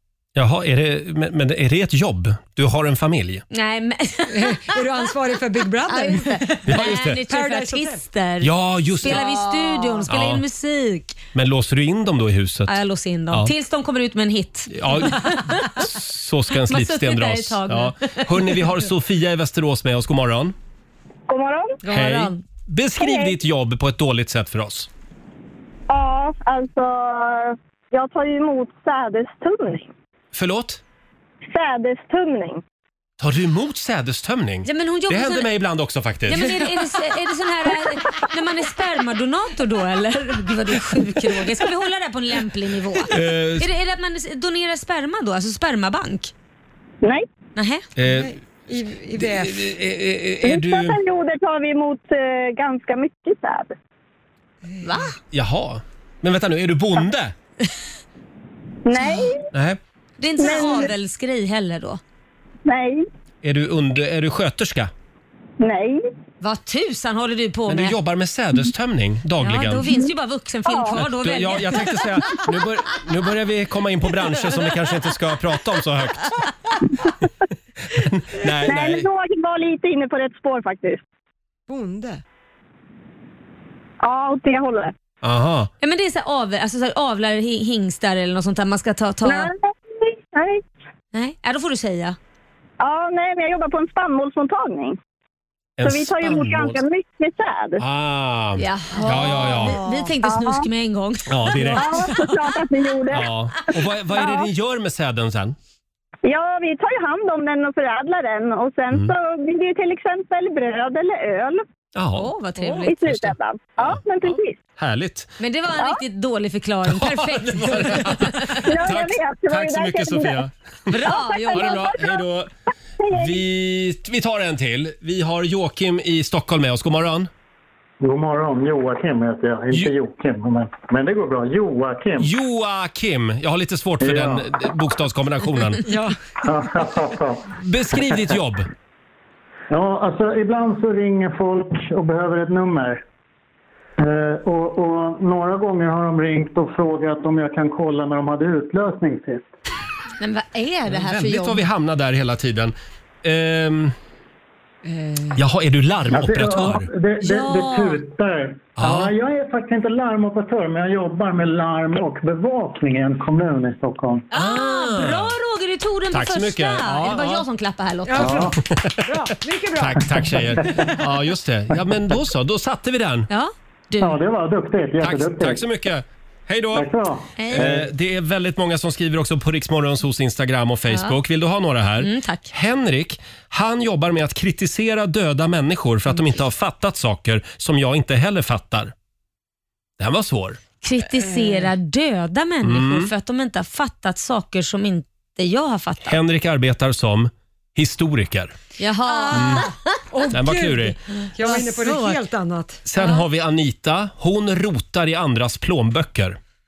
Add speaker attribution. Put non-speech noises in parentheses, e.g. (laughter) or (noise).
Speaker 1: Jaha, är det, men, men är det ett jobb? Du har en familj?
Speaker 2: Nej, men...
Speaker 3: (laughs) är du ansvarig för Big Brother?
Speaker 2: Ja, just det.
Speaker 1: Ja, just det.
Speaker 2: Manager för
Speaker 3: Paradise Hotel.
Speaker 2: artister.
Speaker 1: Ja, just det.
Speaker 2: spelar vi i studion, spelar
Speaker 1: Ja.
Speaker 2: in musik.
Speaker 1: Men låser du in dem då i huset?
Speaker 2: Ja, jag låser in dem.
Speaker 1: Ja.
Speaker 2: Tills de kommer ut med en hit.
Speaker 1: Ja, så ska en
Speaker 2: Man har
Speaker 1: slipsten
Speaker 2: suttit där
Speaker 1: dras.
Speaker 2: ett tag nu.
Speaker 1: Ja. Hörni,
Speaker 2: (laughs)
Speaker 1: vi har Sofia i Västerås med oss. God morgon.
Speaker 4: God morgon.
Speaker 1: Hej. Beskriv
Speaker 4: Hej.
Speaker 1: ditt jobb på ett dåligt sätt för oss.
Speaker 4: Ja, alltså. Jag tar ju emot sädestumning.
Speaker 1: Förlåt?
Speaker 4: Sädestumning.
Speaker 1: Tar du emot sädestömning?
Speaker 2: Ja, men hon jobbar
Speaker 1: det
Speaker 2: så-
Speaker 1: händer mig ibland också faktiskt.
Speaker 2: Ja, men är, det- är, det, så- är det sån här eh, när man är spermadonator då eller? Gud vad du är sjuk Roger. Ska vi hålla det här på en lämplig nivå?
Speaker 1: Eh,
Speaker 2: Är det, är det att man donerar sperma då, alltså spermabank?
Speaker 4: Nej.
Speaker 2: Nähä?
Speaker 1: Eh,
Speaker 3: IVF.
Speaker 1: är du-
Speaker 4: Vissa perioder tar vi emot eh, ganska mycket säd.
Speaker 2: Va?
Speaker 1: Jaha. Men vänta nu, är du bonde?
Speaker 4: Nej,
Speaker 1: Nej.
Speaker 2: Det är inte en
Speaker 4: Men-
Speaker 2: avelsgrej heller då?
Speaker 4: nej,
Speaker 1: Är du, under, är du sköterska?
Speaker 4: nej.
Speaker 2: Vad tusan håller du på
Speaker 1: Men du
Speaker 2: med?
Speaker 1: jobbar med sädestömning dagligen?
Speaker 2: Ja, då finns det ju bara vuxenfilm kvar då att
Speaker 1: Du,
Speaker 2: välja.
Speaker 1: jag, jag tänkte säga, nu, bör, nu börjar vi komma in på branscher som vi kanske inte ska prata om så högt. (laughs) nej,
Speaker 4: Nej, men
Speaker 1: nej.
Speaker 4: Roger var lite inne på rätt spår faktiskt.
Speaker 3: Bonde.
Speaker 4: Ja, åt det hållet.
Speaker 1: Aha.
Speaker 2: (laughs) Ja, men det är så här av, alltså så här avlar hi- hingstar eller något sånt där man ska ta... ta...
Speaker 4: Nej, nej.
Speaker 2: Nej, ja, då får du säga.
Speaker 4: Ja, nej, men jag jobbar på en spannmålsmottagning.
Speaker 1: En
Speaker 4: så vi tar ju emot
Speaker 1: spannmåls-
Speaker 4: ganska mycket säd.
Speaker 1: Ah.
Speaker 2: Jaha.
Speaker 1: Ja, ja, ja.
Speaker 2: Vi, vi tänkte snusk med en gång.
Speaker 1: Ja, direkt.
Speaker 4: Ja, såklart att ni gjorde. Ja.
Speaker 1: Ja. Och vad, vad är det ni gör med säden sen?
Speaker 4: vi tar ju hand om den och förädlar den och sen
Speaker 1: Mm.
Speaker 4: så blir det ju till exempel bröd eller öl
Speaker 1: Jaha,
Speaker 2: Åh, vad
Speaker 4: i
Speaker 2: trevligt.
Speaker 4: slutändan. Ja, men precis.
Speaker 1: härligt.
Speaker 2: Men det var en riktigt dålig
Speaker 1: (laughs)
Speaker 2: förklaring. Perfekt.
Speaker 4: Ja, jag
Speaker 1: Tack,
Speaker 4: vet. Det var ju
Speaker 1: tack så mycket
Speaker 4: därför jag tänkte-
Speaker 1: Sofia.
Speaker 2: Bra
Speaker 1: Ha det
Speaker 2: jobbat.
Speaker 1: bra, hej då. Vi, vi tar en till. Vi har Joakim i Stockholm med oss. God morgon.
Speaker 5: God morgon, Joakim heter jag. Inte Joakim, men, men det går bra. Joakim.
Speaker 1: Joakim. Jag har lite svårt för
Speaker 5: Ja.
Speaker 2: (laughs)
Speaker 1: den (laughs) bokstavskombinationen.
Speaker 3: Ja.
Speaker 1: Beskriv ditt jobb.
Speaker 5: Ja, alltså ibland så ringer folk och behöver ett nummer. Eh, och, och några gånger har de ringt och frågat om jag kan kolla när de hade utlösning sist.
Speaker 2: Men vad är det här för
Speaker 1: Väldigt vad
Speaker 2: jobb?
Speaker 1: vi hamnar där hela tiden. Ehm,
Speaker 2: Eh.
Speaker 1: jaha, är du larmoperatör?
Speaker 5: Alltså, Ja, Det, det,
Speaker 2: Ja.
Speaker 5: det tutar. Ja, jag är faktiskt inte larmoperatör, men jag jobbar med larm och bevakning i en kommun i Stockholm.
Speaker 2: Ah, bra Roger, du tog den på
Speaker 1: Tack så
Speaker 2: första.
Speaker 1: mycket. Ja,
Speaker 2: är det bara
Speaker 1: ja.
Speaker 2: jag som klappar här Lotta?
Speaker 5: Ja.
Speaker 3: Bra, mycket bra.
Speaker 1: Tack, tack tjejer. Ja, just det. Ja, men då så, då satte vi den.
Speaker 2: Ja, du.
Speaker 5: ja, det var duktigt.
Speaker 1: Tack,
Speaker 5: Jätteduktigt.
Speaker 1: tack så mycket. Hej då!
Speaker 5: Tack så.
Speaker 1: Eh, det är väldigt många som skriver också på Riksmorgons hos Instagram och Facebook. Vill du ha några här?
Speaker 2: Mm, tack.
Speaker 1: Henrik, han jobbar med att kritisera döda människor för att de inte har fattat saker som jag inte heller fattar. Den var svår.
Speaker 2: Kritisera döda människor
Speaker 1: Mm.
Speaker 2: för att de inte har fattat saker som inte jag har fattat.
Speaker 1: Henrik arbetar som historiker.
Speaker 2: Jaha.
Speaker 3: Åh,
Speaker 1: Mm. Den var
Speaker 3: gud.
Speaker 1: klurig.
Speaker 3: Jag var inne på
Speaker 2: Svårt.
Speaker 3: något helt annat.
Speaker 1: Sen har vi Anita. Hon rotar i andras plånböcker.